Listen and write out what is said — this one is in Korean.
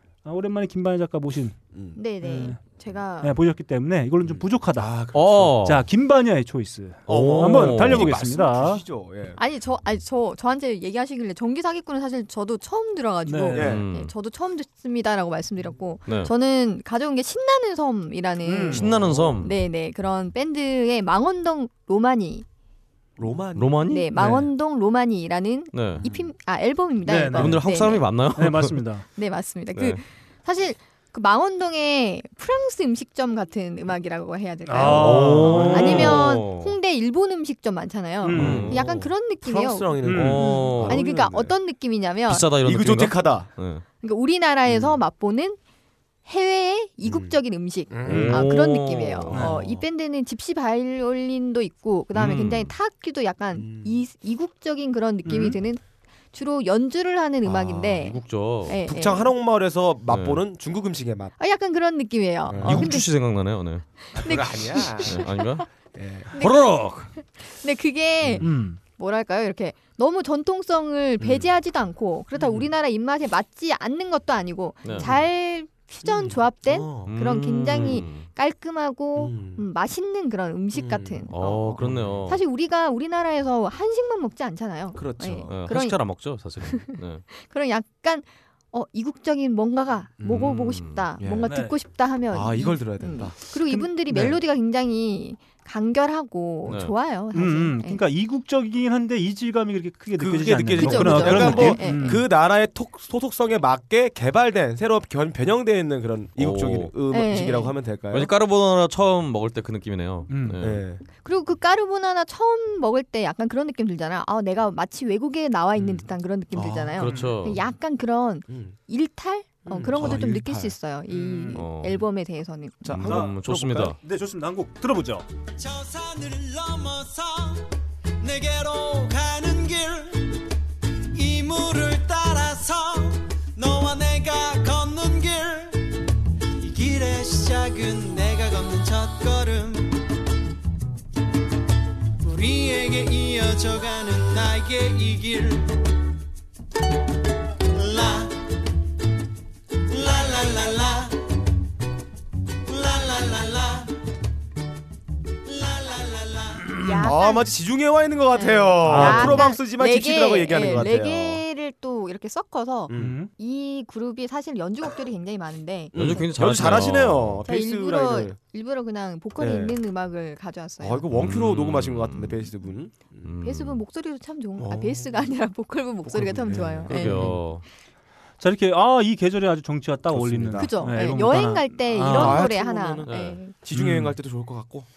아, 오랜만에 김반야 작가 모신 네, 네. 네. 제가 예, 보셨기 때문에 이걸로는 좀 부족하다. 음. 어. 자, 김반야의 초이스. 오. 어, 한번 달려보겠습니다. 말씀 주시죠. 예. 아니 저 아니 저 저한테 얘기하시길래 전기 사기꾼은 사실 저도 처음 들어가지고 네. 예. 음. 네, 저도 처음 듣습니다라고 말씀드렸고 네. 저는 가져온 게 신나는 섬이라는 음. 신나는 섬. 네네 그런 밴드의 망원동 로마니 로만 로마니? 네 망원동 로마니라는 네. 이핀 아 앨범입니다. 네, 앨범. 네. 이분들 한국 네, 사람이 네. 맞나요? 네, 맞습니다. 네 맞습니다. 네. 그 사실 그 망원동의 프랑스 음식점 같은 음악이라고 해야 네. 될까요? 아. 아. 니면 오. 홍대 일본 음식점 많잖아요. 음. 약간 그런 느낌이에요. 프랑스랑이는 음. 어. 아니 그러니까 어울리는데. 어떤 느낌이냐면 비싸다 이런 느낌인가? 이그조택하다. 네. 그러니까 우리나라에서 맛보는 해외의 이국적인 음. 식 음. 아, 오. 그런 느낌이에요. 어, 네. 이 밴드는 집시 바이올린도 있고 그다음에 음. 굉장히 타악기도 약간 음. 이, 이국적인 그런 느낌이 음. 드는 주로 연주를 하는 음악인데 미국죠. 예, 북창 예. 한옥마을에서 맛보는 네. 중국 음식의 맛. 아, 약간 그런 느낌이에요. 네. 어, 음. 이국 근데, 출시 생각나네요. 네. 그거 아니야. 네. 아닌가? 예. 호로록. 근데 그게 음. 뭐랄까요? 이렇게 너무 전통성을 배제하지도 않고 그렇다 고 우리나라 입맛에 맞지 않는 것도 아니고 네. 음. 잘 퓨전 조합된 어. 그런 굉장히 깔끔하고 음. 네? 음, 맛있는 그런 음식 음. 같은. 어, 어. 그렇네요. 사실 우리가 우리나라에서 한식만 먹지 않잖아요. 그렇죠. 예. 네, 그런 한식 잘안 먹죠, 사실은. 네. 그런 약간 어, 이국적인 뭔가가 음. 먹어보고 싶다, 예. 뭔가 네. 듣고 싶다 하면 아 이- 이걸 들어야 음. 된다. 그리고 이분들이 네. 멜로디가 굉장히 간결하고 네. 좋아요. 사실. 음, 음. 예. 그러니까 이국적이긴 한데 이질감이 그렇게 크게 그게 느껴지지 않는 느껴지죠. 그죠, 그런 그죠. 그런 약간 뭐 느낌. 음. 예, 예. 그 나라의 톡, 소속성에 맞게 개발된 새로 변, 변형되어 있는 그런 이국적인 음식이라고 네. 하면 될까요? 그- 왠지 까르보나라 처음 먹을 때 그 느낌이네요. 음. 네. 네. 그리고 그 까르보나나 처음 먹을 때 약간 그런 느낌 들잖아요. 아, 내가 마치 외국에 나와 있는 듯한 그런 느낌 아, 들잖아요. 그렇죠. 약간 그런 음. 일탈 어, 음. 그런 것도 아, 좀 느낄 일탈. 수 있어요. 이 음. 어. 앨범에 대해서는. 자, 음, 한번 음, 좋습니다. 네, 좋습니다. 한 곡 들어보죠. 저 산을 넘어서 내게로 가는 길 이 물을 따라서 너와 내가 걷는 길 이 길의 시작은 내가 걷는 첫 걸음 우리에게 이어져가는 나의 이길 라 라라라라 라라라라 약간 아 마치 지중해에 와 있는 것 네. 같아요. 아, 약간 음. 아, 그러니까 프로방스지만 레게, 아, 집시들하고 얘기하는 예, 것 같아요. 레게를 또 이렇게 섞어서 음. 이 그룹이 사실 연주곡들이 굉장히 많은데 연주 굉장히 연주 잘하시네요. 제가 베이스 일부러 라인을. 일부러 그냥 보컬이 네. 있는 음악을 가져왔어요. 아 이거 원큐로 음. 녹음하신 것 같은데 베이스 분. 베이스분 목소리도 참 좋은 아 음. 어. 베이스가 아니라 보컬분 목소리가 참 보컬분, 네. 좋아요. 예. 그러게요. 자 이렇게 아 이 계절에 아주 정치와 딱 어울리는 좋습니다. 그죠? 네, 예, 앨범 여행 하나. 갈 때 아. 이런 아, 노래 어떻게 하나. 보면은- 예. 지중 여행 갈 때도 좋을 것 같고.